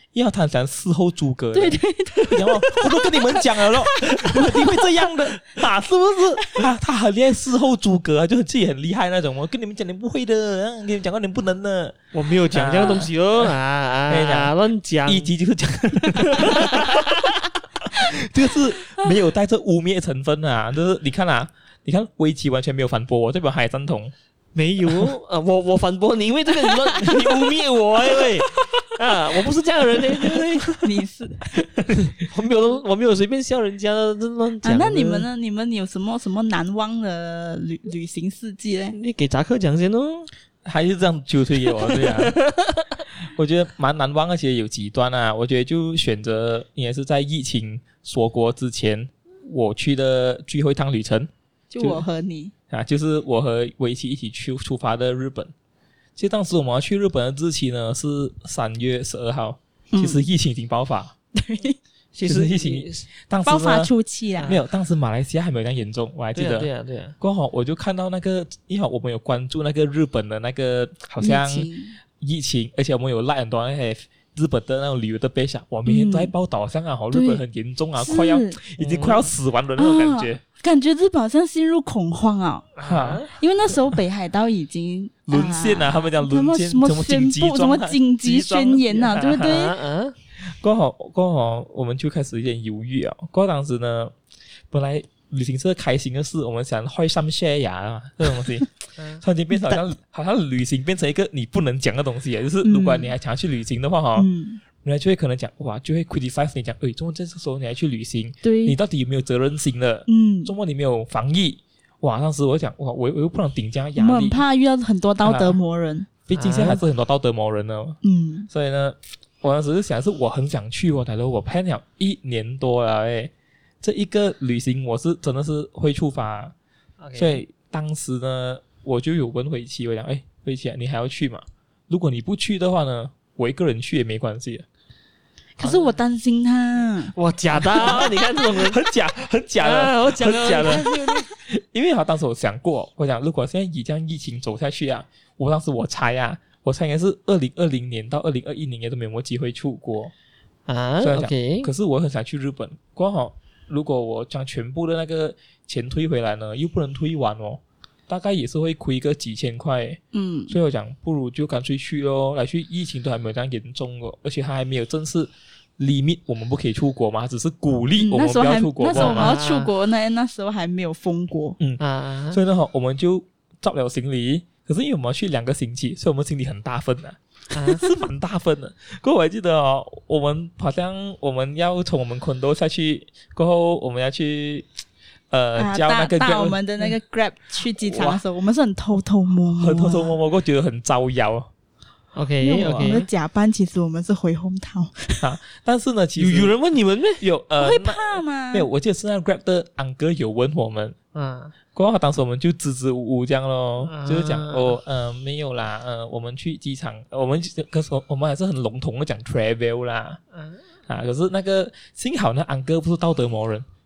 因为他很喜欢事后诸葛的，对对然后我都跟你们讲 了咯，我肯定会这样的啊，是不是？啊，他很厉害，事后诸葛，啊就是自己很厉害那种。我跟你们讲，你们不会的，啊跟你们讲过你们不能的，我没有讲这样东西哦啊啊跟你啊！讲乱讲，一集就是讲。 这个是没有带着污蔑成分啊，就是你看啊，你看危机完全没有反驳我，这边还赞同。没有啊！我我反驳你，因为这个你乱 你污蔑我哎喂啊！我不是这样的人嘞，对不对？你 是啊我没有我没有随便笑人家的，乱啊讲。？那你们？呢？你们有什么什么难忘的旅旅行事迹嘞？你给扎克讲先哦。还是这样揪推给我，对 啊。我觉得蛮难忘，而且有极端啊。我觉得就选择应该是在疫情锁国之前，我去的最后一趟旅程就就我和你，啊，就是我和维奇一起去出发的日本。其实当时我们要去日本的日期呢是三月十二号，嗯嗯其实疫情已经爆发。其就是实疫情你当时爆发呢初期啊啦没，有，当时马来西亚还没有那样严重，我还记对啊得。对啊对啊，刚好我就看到那个，因为我们有关注那个日本的那个，好像疫情疫情，而且我们有 like 很多那些日本的那种旅游的 page 啊，哇，每天都在报道上啊，好、嗯对日本很严重啊，快要是啊已经快要死完的那种感觉，感觉日本好像陷入恐慌啊、啊，因为那时候北海道已经 沦陷啊，他们讲什沦么陷，什么宣紧急布什状么态紧急宣言呐、啊对不啊对？啊！过后过后，我们就开始有点犹豫啊。过后当时呢，本来旅行社开心的事，我们想坏上血牙啊，这种东 西，嗯突然间变成好像好像旅行变成一个你不能讲的东西啊，就是如果嗯你还想要去旅行的话哈、嗯，人家就会可能讲哇，就会 criticize 你讲，诶，中国这时候你还去旅行，你对，到底有没有责任心的？嗯，中国你没有防疫，哇！当时我就讲哇，我我又不能顶这样我压们很力，怕遇到很多道德魔人，毕竟现在还是很多道德魔人呢。 嗯，所以呢，我当时就想是我很想去哦，大佬，我 plan 了一年多了诶，这一个旅行我是真的是会触发，哎 OK 所以当时呢，我就有问回琪，我讲诶，回琪、啊，你还要去吗？如果你不去的话呢，我一个人去也没关系，可是我担心他，哇，假的啊、 你看这种人很假，很假的。啊，我讲很假的，因为好，当时我想过，我想如果现在以这样疫情走下去啊，我当时我猜啊，我猜应该是二零二零年到二零二一年也都没有什么机会出国。啊虽然讲，OK，可是我很想去日本，刚好如果我将全部的那个钱退回来呢，又不能退完哦，大概也是会亏个几千块。嗯所以我讲，不如就干脆去咯，来去疫情都还没有这样严重哦，而且它还没有正式 limit 我们不可以出国嘛，它只是鼓励嗯我那们时不候要还出国那时候我嘛们要出国，那那时候还没有封国，嗯啊，所以呢，哈，我们就照了行李。可是因为我们要去两个星期，所以我们行李很大份的、 啊 是蛮大份的。过后我还记得哦，我们好像我们要从我们昆都下去，过后我们要去呃、啊，交那搭个搭 Grab 我们的 那个 Grab 去机场哇的时候，我们是很偷偷摸摸啊，很嗯偷偷摸摸，过后觉得很招摇啊。因为哎 OK 我们的 OK，假扮其实我们是回红桃，但是呢，其有实有人问你们咩？有呃嗯会那怕吗？没有，，我记得是那个 Grab 的安哥有问我们，啊，过后当时我们就支支吾吾这样咯，啊就是讲哦，呃，没有啦，呃，我们去机场，我们可是我们还是很笼统的讲 travel 啦，嗯啊，可是那个幸好那安哥不是道德魔人